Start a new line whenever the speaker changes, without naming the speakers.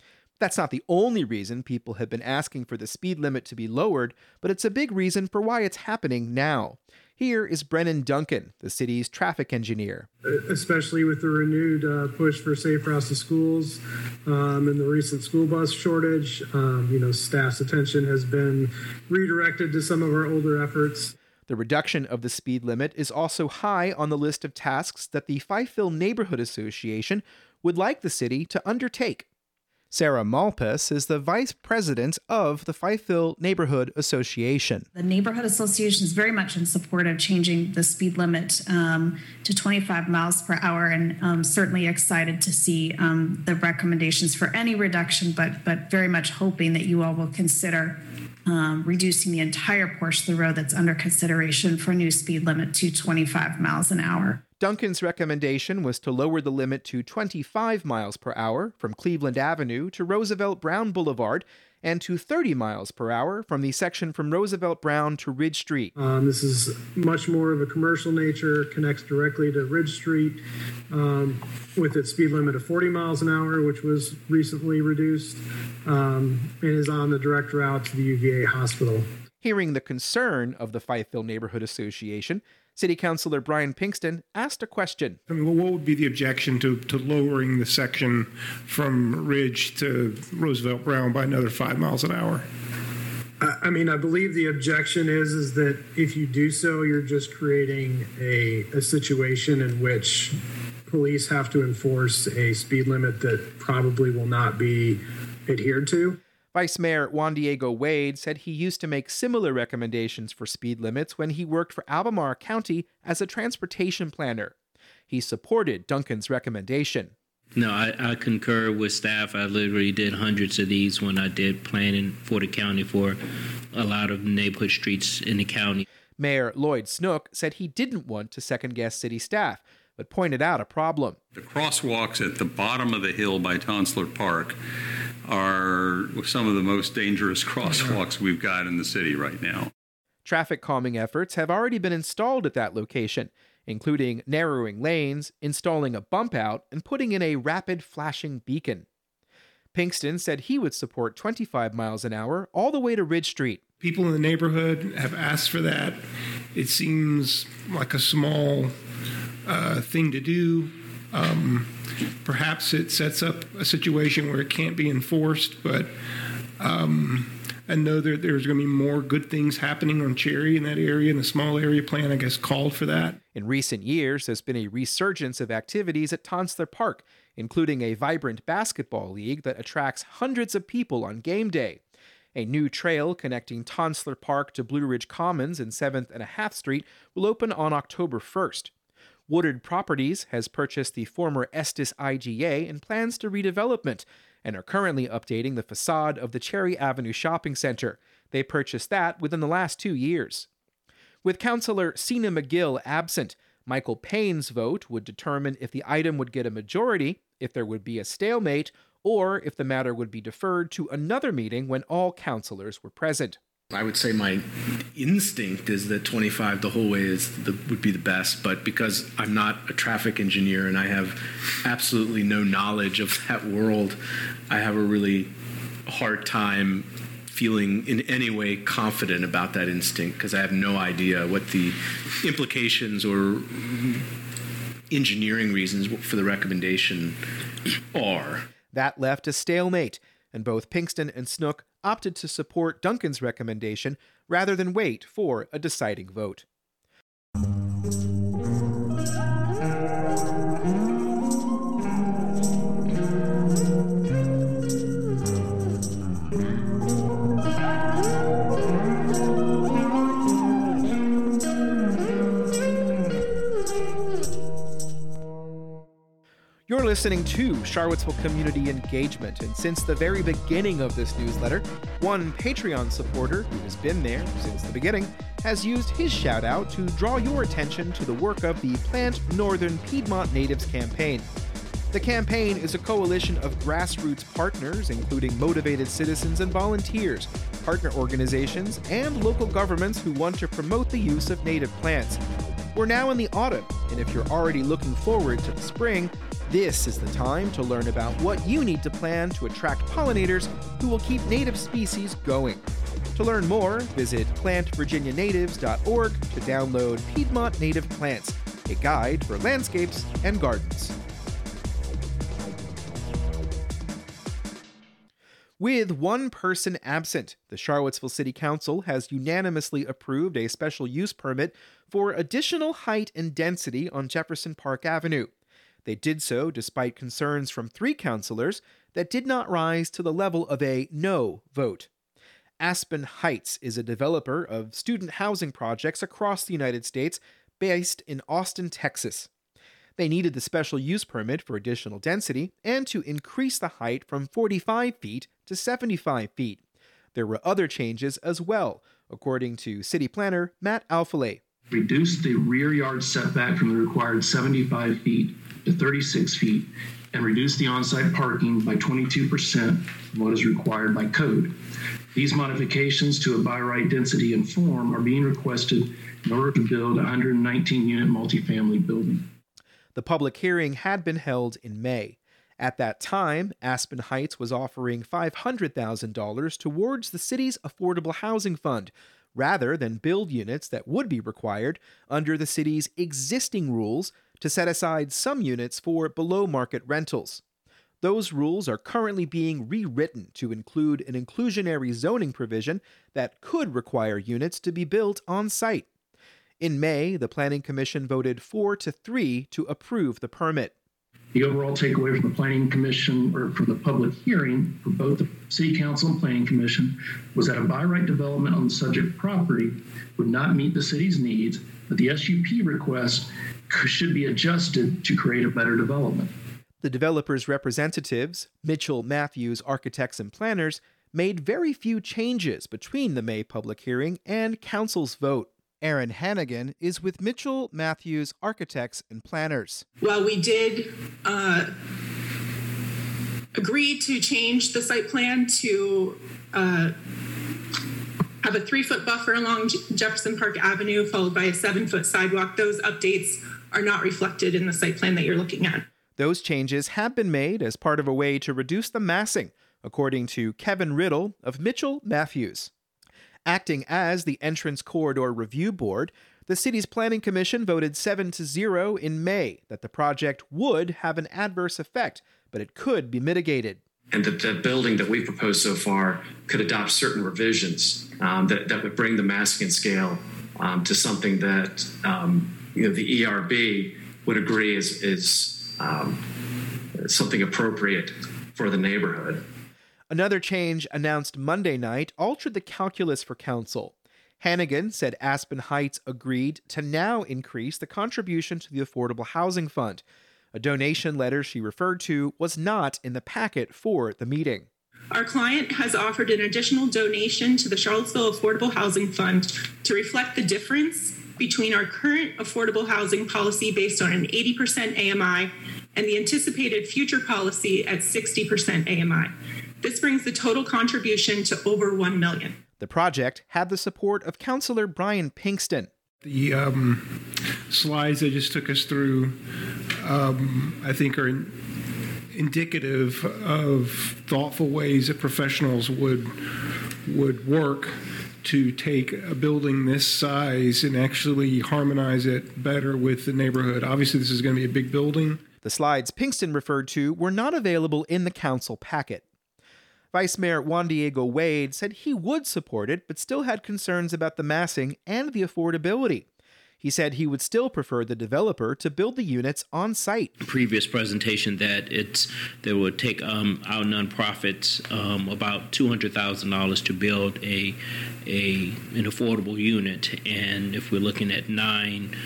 That's not the only reason people have been asking for the speed limit to be lowered, but it's a big reason for why it's happening now. Here is Brennan Duncan, the city's traffic engineer.
Especially with the renewed uh, push for safe routes to schools um, and the recent school bus shortage, um, you know, staff's attention has been redirected to some of our older efforts.
The reduction of the speed limit is also high on the list of tasks that the Fifeville Neighborhood Association would like the city to undertake Sarah Malpas is the vice president of the Fifeville Neighborhood Association.
The Neighborhood Association is very much in support of changing the speed limit um, to 25 miles per hour, and um, certainly excited to see um, the recommendations for any reduction, but but very much hoping that you all will consider um, reducing the entire portion of the road that's under consideration for a new speed limit to 25 miles an hour.
Duncan's recommendation was to lower the limit to 25 miles per hour from Cleveland Avenue to Roosevelt Brown Boulevard and to 30 miles per hour from the section from Roosevelt Brown to Ridge Street.
Um, this is much more of a commercial nature, connects directly to Ridge Street um, with its speed limit of 40 miles an hour, which was recently reduced, um, and is on the direct route to the UVA hospital.
Hearing the concern of the Fifeville Neighborhood Association, City Councilor Brian Pinkston asked a question.
I mean, what would be the objection to, to lowering the section from Ridge to Roosevelt Brown by another five miles an hour?
I mean, I believe the objection is is that if you do so, you're just creating a, a situation in which police have to enforce a speed limit that probably will not be adhered to.
Vice Mayor Juan Diego Wade said he used to make similar recommendations for speed limits when he worked for Albemarle County as a transportation planner. He supported Duncan's recommendation.
No, I, I, concur with staff. I literally did hundreds of these when I did planning for the county for a lot of neighborhood streets in the county.
Mayor Lloyd Snook said he didn't want to second guess city staff, but pointed out a problem.
The crosswalks at the bottom of the hill by Tonsler Park are some of the most dangerous crosswalks we've got in the city right now.
Traffic calming efforts have already been installed at that location, including narrowing lanes, installing a bump out, and putting in a rapid flashing beacon. Pinkston said he would support 25 miles an hour all the way to Ridge Street.
People in the neighborhood have asked for that. It seems like a small uh, thing to do. Um, perhaps it sets up a situation where it can't be enforced, but um, I know that there's going to be more good things happening on Cherry in that area, and the small area plan, I guess, called for that.
In recent years, there's been a resurgence of activities at Tonsler Park, including a vibrant basketball league that attracts hundreds of people on game day. A new trail connecting Tonsler Park to Blue Ridge Commons and 7th and a Half Street will open on October 1st. Woodard Properties has purchased the former Estes IGA and plans to redevelopment and are currently updating the facade of the Cherry Avenue Shopping Center. They purchased that within the last two years. With Councillor Sena Magill absent, Michael Payne's vote would determine if the item would get a majority, if there would be a stalemate, or if the matter would be deferred to another meeting when all councillors were present.
I would say my instinct is that 25 the whole way is the, would be the best, but because I'm not a traffic engineer and I have absolutely no knowledge of that world, I have a really hard time feeling in any way confident about that instinct because I have no idea what the implications or engineering reasons for the recommendation are.
That left a stalemate, and both Pinkston and Snook opted to support Duncan's recommendation rather than wait for a deciding vote. You're listening to Charlottesville Community Engagement, and since the very beginning of this newsletter, one Patreon supporter who has been there since the beginning has used his shout out to draw your attention to the work of the Plant Northern Piedmont Natives campaign. The campaign is a coalition of grassroots partners, including motivated citizens and volunteers, partner organizations, and local governments who want to promote the use of native plants. We're now in the autumn, and if you're already looking forward to the spring, this is the time to learn about what you need to plan to attract pollinators who will keep native species going. To learn more, visit plantvirginianatives.org to download Piedmont Native Plants, a guide for landscapes and gardens. With one person absent, the Charlottesville City Council has unanimously approved a special use permit for additional height and density on Jefferson Park Avenue. They did so despite concerns from three councilors that did not rise to the level of a no vote. Aspen Heights is a developer of student housing projects across the United States based in Austin, Texas. They needed the special use permit for additional density and to increase the height from 45 feet to 75 feet. There were other changes as well, according to city planner Matt Alfele.
Reduce the rear yard setback from the required 75 feet to 36 feet and reduce the on-site parking by 22% from what is required by code. These modifications to a by right density and form are being requested in order to build a 119 unit multifamily building.
The public hearing had been held in May. At that time, Aspen Heights was offering $500,000 towards the city's affordable housing fund, rather than build units that would be required under the city's existing rules to set aside some units for below market rentals. Those rules are currently being rewritten to include an inclusionary zoning provision that could require units to be built on site. In May, the Planning Commission voted 4 to 3 to approve the permit.
The overall takeaway from the Planning Commission or from the public hearing for both the City Council and Planning Commission was that a by right development on the subject property would not meet the city's needs, but the SUP request should be adjusted to create a better development.
The developer's representatives, Mitchell Matthews Architects and Planners, made very few changes between the May public hearing and Council's vote. Erin Hannegan is with Mitchell Matthews Architects and Planners.
Well, we did uh, agree to change the site plan to uh, have a three foot buffer along Jefferson Park Avenue, followed by a seven foot sidewalk. Those updates are not reflected in the site plan that you're looking at.
Those changes have been made as part of a way to reduce the massing, according to Kevin Riddle of Mitchell Matthews. Acting as the Entrance Corridor Review Board, the city's planning commission voted 7 to 0 in May that the project would have an adverse effect, but it could be mitigated.
And that the building that we've proposed so far could adopt certain revisions um, that, that would bring the massing scale um, to something that um, you know, the ERB would agree is, is um, something appropriate for the neighborhood.
Another change announced Monday night altered the calculus for council. Hannegan said Aspen Heights agreed to now increase the contribution to the Affordable Housing Fund. A donation letter she referred to was not in the packet for the meeting.
Our client has offered an additional donation to the Charlottesville Affordable Housing Fund to reflect the difference between our current affordable housing policy based on an 80% AMI and the anticipated future policy at 60% AMI. This brings the total contribution to over 1 million.
The project had the support of Councillor Brian Pinkston.
The um, slides they just took us through, um, I think, are in, indicative of thoughtful ways that professionals would would work to take a building this size and actually harmonize it better with the neighborhood. Obviously, this is going to be a big building.
The slides Pinkston referred to were not available in the council packet. Vice Mayor Juan Diego Wade said he would support it, but still had concerns about the massing and the affordability. He said he would still prefer the developer to build the units on site.
Previous presentation that it's that would take um, our nonprofits um, about two hundred thousand dollars to build a a an affordable unit, and if we're looking at nine,